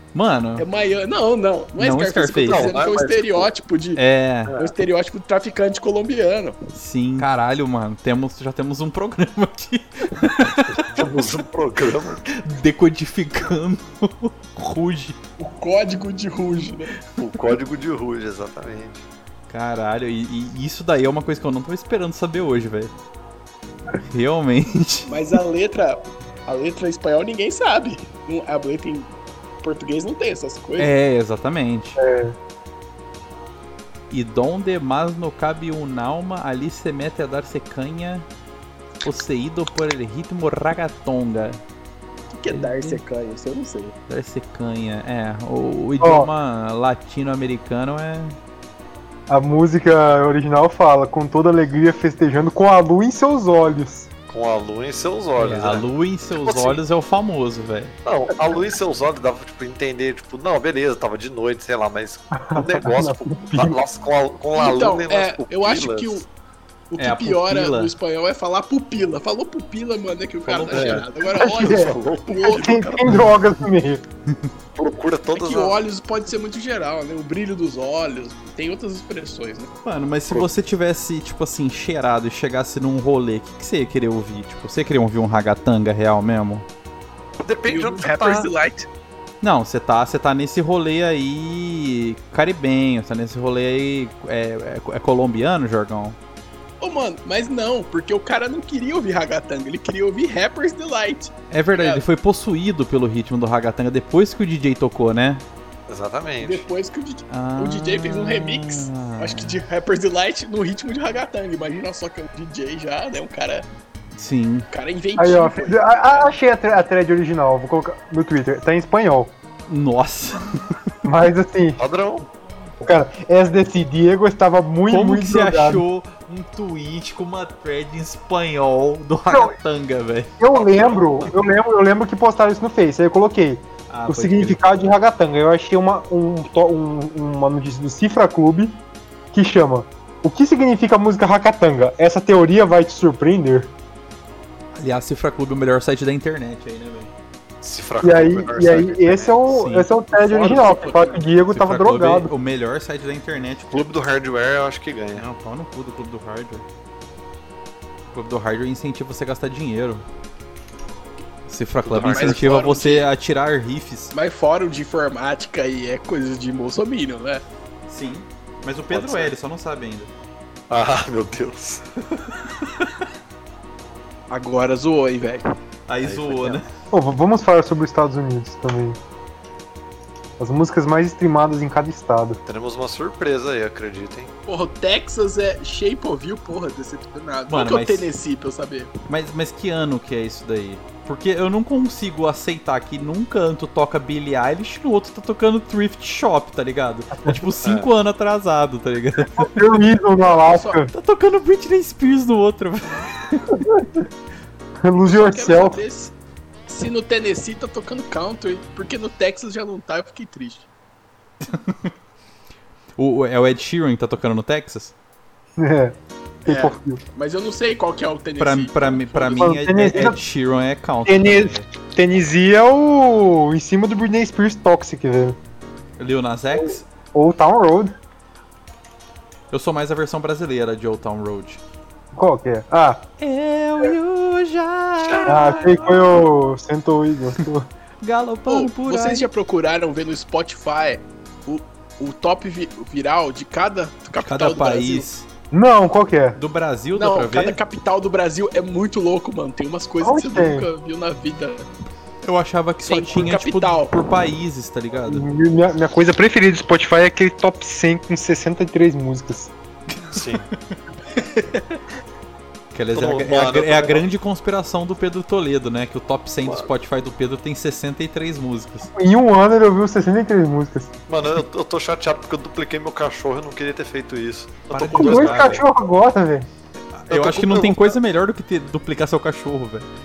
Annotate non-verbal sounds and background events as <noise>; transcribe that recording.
Mano, É Miami. Não, não, não é Scarface. o que eu Não tô Scarface. dizendo Não, que é o mas- estereótipo de. é, É o estereótipo do traficante colombiano. sim. Caralho, mano, temos, já temos um programa aqui <laughs> Não, <laughs> temos um programa. decodificando <laughs> o Ruge. O código de Ruge, né? é O código de Ruge, exatamente. Caralho, e, e isso daí é uma coisa que eu não tava esperando saber hoje, velho. Realmente. Mas a letra. A letra em espanhol ninguém sabe. Não- A letra em português não tem essas coisas. É, exatamente. É. E donde mas no cabe un alma, ali se mete a dar secanha, posseído por el ritmo ragatonga. O que é dar secanha? Isso eu não sei. Dar secanha, é. O, o idioma latino-americano é. A música original fala, com toda alegria festejando com a lua em seus <laughs> olhos. Com a lua em seus olhos, é, a né? lua em seus Tipo assim. olhos é o famoso, velho. Não, a lua em seus olhos dava tipo entender, tipo, não, beleza, tava de noite, sei lá, mas o negócio <laughs> com, nossa, com a, com a Então, lua e é, nas eu acho pupilas. que o, <laughs> o que É, a piora pupila. no espanhol é falar pupila. Falou pupila, mano, é que o cara tá Falou- é. cheirado. Agora olhos pro outro. Tem, tem drogas no meio. procura É todas que as. olhos pode ser muito geral, né? O brilho dos olhos, tem outras expressões, né? Mano, mas se você tivesse, tipo assim, cheirado e chegasse num rolê, o que, que você ia querer ouvir? Tipo, você queria ouvir um ragatanga real mesmo? Depende de E o onde você tá. Rapper's Delight. Não, você tá, você tá nesse rolê aí caribenho, você tá nesse rolê aí é, é- é colombiano, Jorgão? Ô, mano, mas não, porque o cara não queria ouvir ragatanga, ele queria ouvir Rapper's Delight. É verdade, É. ele foi possuído pelo ritmo do ragatanga depois que o DJ tocou, né? Exatamente. Depois que o DJ, Ah, O DJ fez um remix, acho que de Rapper's Delight no ritmo de ragatanga. Imagina só que é um DJ já, né? Um cara, Sim. um cara inventivo. Aí, ó, pô. fiz- a- a- achei a, tra- a thread original, vou colocar no Twitter. Tá em espanhol. Nossa. Mas assim, Padrão. cara, SDC Diego estava muito, Como muito que você drogado. achou um tweet com uma thread em espanhol do ragatanga, velho? Eu lembro, eu lembro, eu lembro que postaram isso no Face, aí eu coloquei Ah, o pode significado de ragatanga. Eu achei uma, um, to- um- uma notícia do Cifra Clube que chama O que significa a música ragatanga? Essa teoria vai te surpreender? crer. Aliás, Cifra Clube é o melhor site da internet aí, né, velho? Se fraco, E aí, e aí esse é o, Sim. esse é o thread Fora original, do que fala que o Diego Cifra tava Club é drogado. O melhor site da internet. Clube do hardware eu acho que ganha. Não, pau no cu do Clube do Hardware. O Clube do Hardware incentiva você a gastar dinheiro. Cifra Clube Club do Hardware. incentiva Mas fora você a tirar riffs. Mas fórum de informática e é coisa de bolsominion, né? Sim. Mas o Pedro Pedro é, é, ele só não sabe ainda. Ah, meu Deus. Agora zoou, hein, velho. Aí, foi zoou, né? Pô, v- vamos falar sobre os Estados Unidos também. As músicas mais streamadas em cada estado. Teremos uma surpresa aí, acreditem. Porra, o Texas é Shape of You, porra, decepcionado. Mano, Mano, que é o mas- Tennessee pra eu saber? Mas, mas que ano que é isso daí? Porque eu não consigo aceitar que num canto toca Billie Eilish e no outro tá tocando Thrift Shop, tá ligado? É <laughs> tipo 5 anos atrasado, tá ligado? <laughs> Eu Weasel no Alasca, Tá tocando Britney Spears no outro. <laughs> Lose Eu quero Yourself. saber se, se no Tennessee tá tocando country, porque no Texas já não tá, eu fiquei triste. O, o- é o Ed Sheeran que tá tocando no Texas? É. É. Tempo frio. Mas eu não sei qual que é o Tennessee. Pra, pra, mim- pra mim, é- é- Ed Sheeran é country. Tênis- Tennessee é o. em cima do Britney Spears Toxic, velho. Lil Nas X? Ou Town Road. Eu sou mais a versão brasileira de Old Town Road. Qual que é? Ah, Eu já ah achei que foi o Sentou Eagle. Pô, galopando por vocês já procuraram ver no Spotify o, o top vi- viral de cada capital Cada do Brasil? país Não, qual que é? do Brasil dá pra Não, ver? cada capital do Brasil é muito louco, mano. Tem umas coisas Onde que você tem? nunca viu na vida. Eu achava que só Tem por tinha, tipo, capital. por países, tá ligado? Minha, minha coisa preferida do Spotify é aquele top 100 com 63 músicas. Sim. Que, aliás, Todo é, mundo a, é a- mora, é a todo grande conspiração do Pedro Toledo, né? Que o top 100 do Spotify do Pedro tem 63 músicas. Em um ano ele ouviu 63 músicas. Mano, eu, eu tô chateado porque eu dupliquei meu cachorro e eu não queria ter feito isso. Eu Para tô de com Com Dois dois dois nada. cachorros agora, velho. Eu Eu, tô acho com que não tem pergunta. coisa melhor do que ter- duplicar seu cachorro, velho.